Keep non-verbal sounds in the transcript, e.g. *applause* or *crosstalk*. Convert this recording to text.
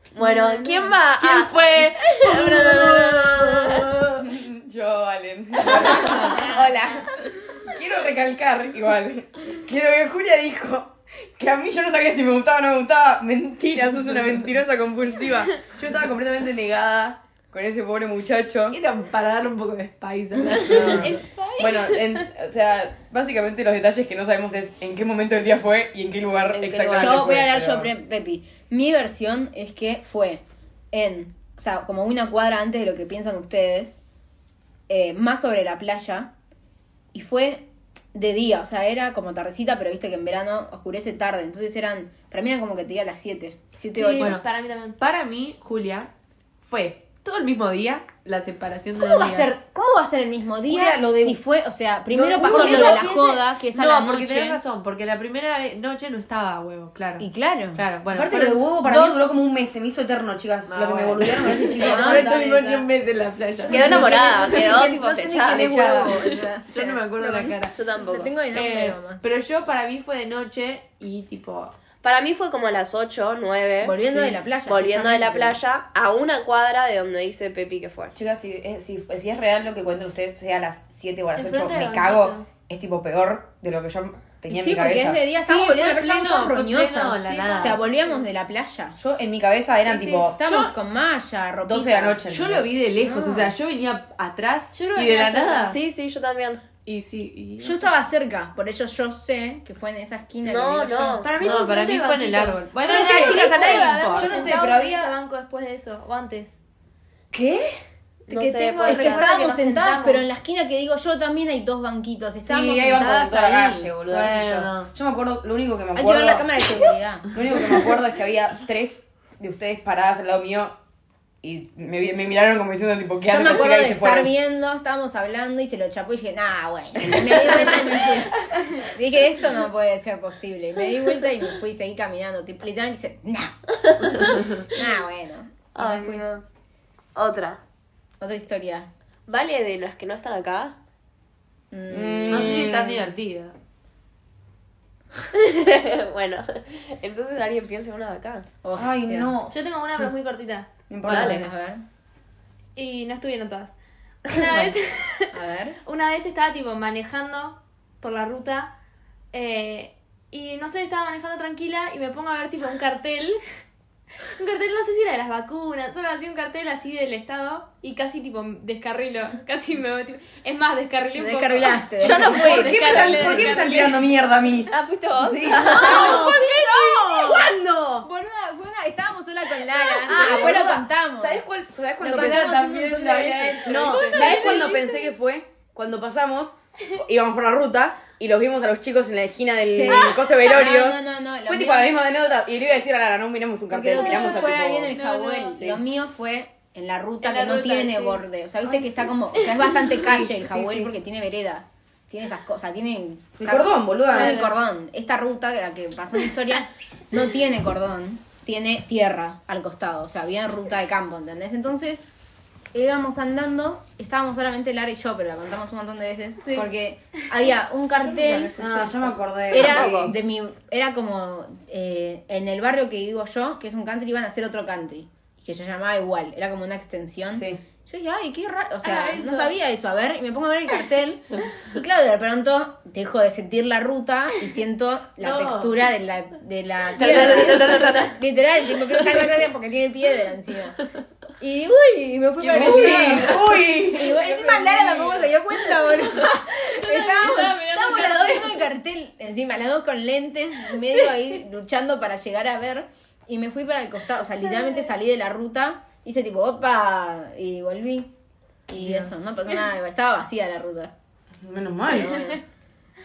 Bueno, ¿quién va ¿Quién a...? *laughs* fue? *laughs* Yo, *laughs* Valen. Hola. Quiero recalcar, igual, que lo que Julia dijo, que a mí yo no sabía si me gustaba o no me gustaba. Mentira, sos una mentirosa compulsiva. Yo estaba completamente negada con ese pobre *laughs* muchacho. Era para darle un poco de spice a la Bueno, en- o sea, básicamente los detalles que no sabemos es en qué momento del día fue y en qué lugar En qué exactamente. Yo voy fue, a hablar pero- sobre Pepi. Mi versión es que fue en, o sea, como una cuadra antes de lo que piensan ustedes, eh, más sobre la playa, y fue de día, o sea, era como tardecita, pero viste que en verano oscurece tarde, entonces eran, para mí eran como que te diga las 7, 7, 8. bueno. para mí también. Para mí, Julia, fue todo el mismo día la separación de ¿Cómo va, a amigas. ser, ¿Cómo va a ser el mismo día? Julia, lo de- Si fue, o sea, lo primero de- pasó lo porque de ella la piensa- joda, que es a no, la porque tenés noche. razón, porque la primera ve- noche no estaba a huevo, claro. Y claro. Claro, bueno. Aparte, lo fueron de huevo para dos- mí duró como un mes, se me hizo eterno, chicas. Ah, lo que me bueno. volvieron con ese *laughs* chico. No, Ah, no dale, estuvimos ni ya. un mes en la playa. Quedó enamorada, quedó no sé ni- tipo no sé ni flechada, quién es flechada. huevo, *laughs* o sea, Yo no me acuerdo la cara. Yo tampoco. Lo tengo de nombre Eh, nomás. pero yo para mí fue de noche y tipo Para mí fue como a las 8, 9. Volviendo Sí. de la playa. volviendo de la justamente. playa a una cuadra de donde dice Pepi que fue. Chicas, si, eh, si, si es real lo que cuentan ustedes, sea a las 7 o a las 8, Enfrente de me la cago. banqueta. Es tipo peor de lo que yo Y tenía en sí, mi porque cabeza. es de día, estábamos Sí, volviendo de fue la playa, estábamos pleno, todas fue pleno, roñosas. la sí. nada. O sea, volvíamos de la playa. Yo en mi cabeza eran Sí, sí, tipo estábamos yo- con malla, ropita. 12 de la noche. yo lo vi de lejos, No. o sea, yo venía atrás y de veía la cerca. nada. Sí, sí, yo también. Y sí, y- Yo estaba cerca, por eso yo sé que fue en esa esquina que No, me dio no. yo. Para mí, No, fue para mí enfrente del fue en el banquito. árbol. Bueno, Yo no nada, sé, chicas, a nadie Puede le haber importa. Yo no sé, sentado pero en ese había- banco después de eso, o antes. ¿Qué? No Que sé, tengo puede Es el que ser. recuerdo estábamos nos sentadas, sentamos. pero en la esquina que digo yo también hay dos banquitos. Estábamos Sí, ahí van por sentadas toda la ahí. calle, boludo. qué sé Bueno. Yo. yo me acuerdo, lo único que me Hay acuerdo. que ver la cámara de seguridad. Lo único que me acuerdo es que había tres de ustedes paradas al lado mío y me, vi- me miraron como diciendo tipo, ¿qué Yo haces me con acuerdo chica? de Y se estar fueron. viendo, estábamos hablando y se lo chapó y dije, nah, bueno. Y me di vuelta y *laughs* me fui. Dije, esto no puede ser posible. Y me di vuelta y me fui y seguí caminando. Tipo, literalmente dice, *laughs* nah. nah, bueno. Ay, no. Otra. Otra historia. ¿Vale de las que no están acá? *laughs* Mm. No sé si es tan Mm. divertida. bueno, entonces alguien piensa en una de acá. Ay, Hostia. no. Yo tengo una, pero es muy cortita. No importa. Bueno, Dale. A ver. Y no estuvieron todas. Una vez, A ver. una vez estaba tipo manejando por la ruta. eh, y no sé, estaba manejando tranquila y me pongo a ver tipo un cartel. Un cartel, no sé si era de las vacunas, solo así un cartel así del estado y casi tipo descarrilo, *laughs* casi me metí. Es más, descarrilé un poco. Descarrilaste. Yo no fui. ¿Por qué, me Descarrilé, están, ¿Por qué me están descarrilé. tirando mierda a mí? Ah, ¿fuiste *laughs* vos? Sí. Ah, ¿Cuándo? Boluda, boluda, estábamos sola con Lara. Ah, Ah, después lo boluda, contamos. ¿Sabes cuál? ¿Sabes cuándo Lo pensé contamos un también montón la de había veces. hecho? No, ¿sabes cuándo pensé que fue? Cuando pasamos, íbamos por la ruta y los vimos a los chicos en la esquina del Sí. Ah, Coso Velorios. No, no, no, no, lo Fue mío- tipo la misma anécdota. Y le iba a decir a Lara, no miramos un Porque cartel, lo que miramos yo a fue tipo- ahí en el No, Jawel. no, sí. Lo mío fue en la ruta En que la no ruta, tiene sí. borde. O sea, viste que está como. O sea, es *laughs* bastante calle el sí, Jawel sí. porque tiene vereda. Tiene esas cosas. Tiene. El cordón, boluda. Tiene el cordón. Esta ruta, la que pasó en la historia, no tiene cordón. Tiene tierra al costado. O sea, bien ruta de campo, ¿entendés? Entonces. Íbamos andando, estábamos solamente Lara y yo, pero la contamos un montón de veces, Sí. porque había un cartel Ah, ya me acordé. era Sí. de mi era como eh, en el barrio que vivo yo que es un country iban a hacer otro country que se llamaba igual, era como una extensión. Sí. Yo dije, ay, qué raro, o sea, Ah, eso. no sabía eso, a ver, y me pongo a ver el cartel. Y claro, de pronto dejo de sentir la ruta y siento la No. textura de la, de la Ta, ta, ta, ta, tierra. ta, ta, ta. Literal, tipo, que- porque tiene piedra encima. Y digo, uy, y me fui para el Uy, lado. uy. Y bueno, encima Lara tampoco se dio cuenta, *laughs* boludo. Estábamos, estaba mirando estábamos el las dos cartel. viendo el cartel, encima las dos con lentes, medio *laughs* ahí luchando para llegar a ver. Y me fui para el costado, o sea, literalmente salí de la ruta, hice tipo, opa, y volví. Y eso, no pasó nada, estaba vacía la ruta. Menos Pero mal. *laughs* bueno.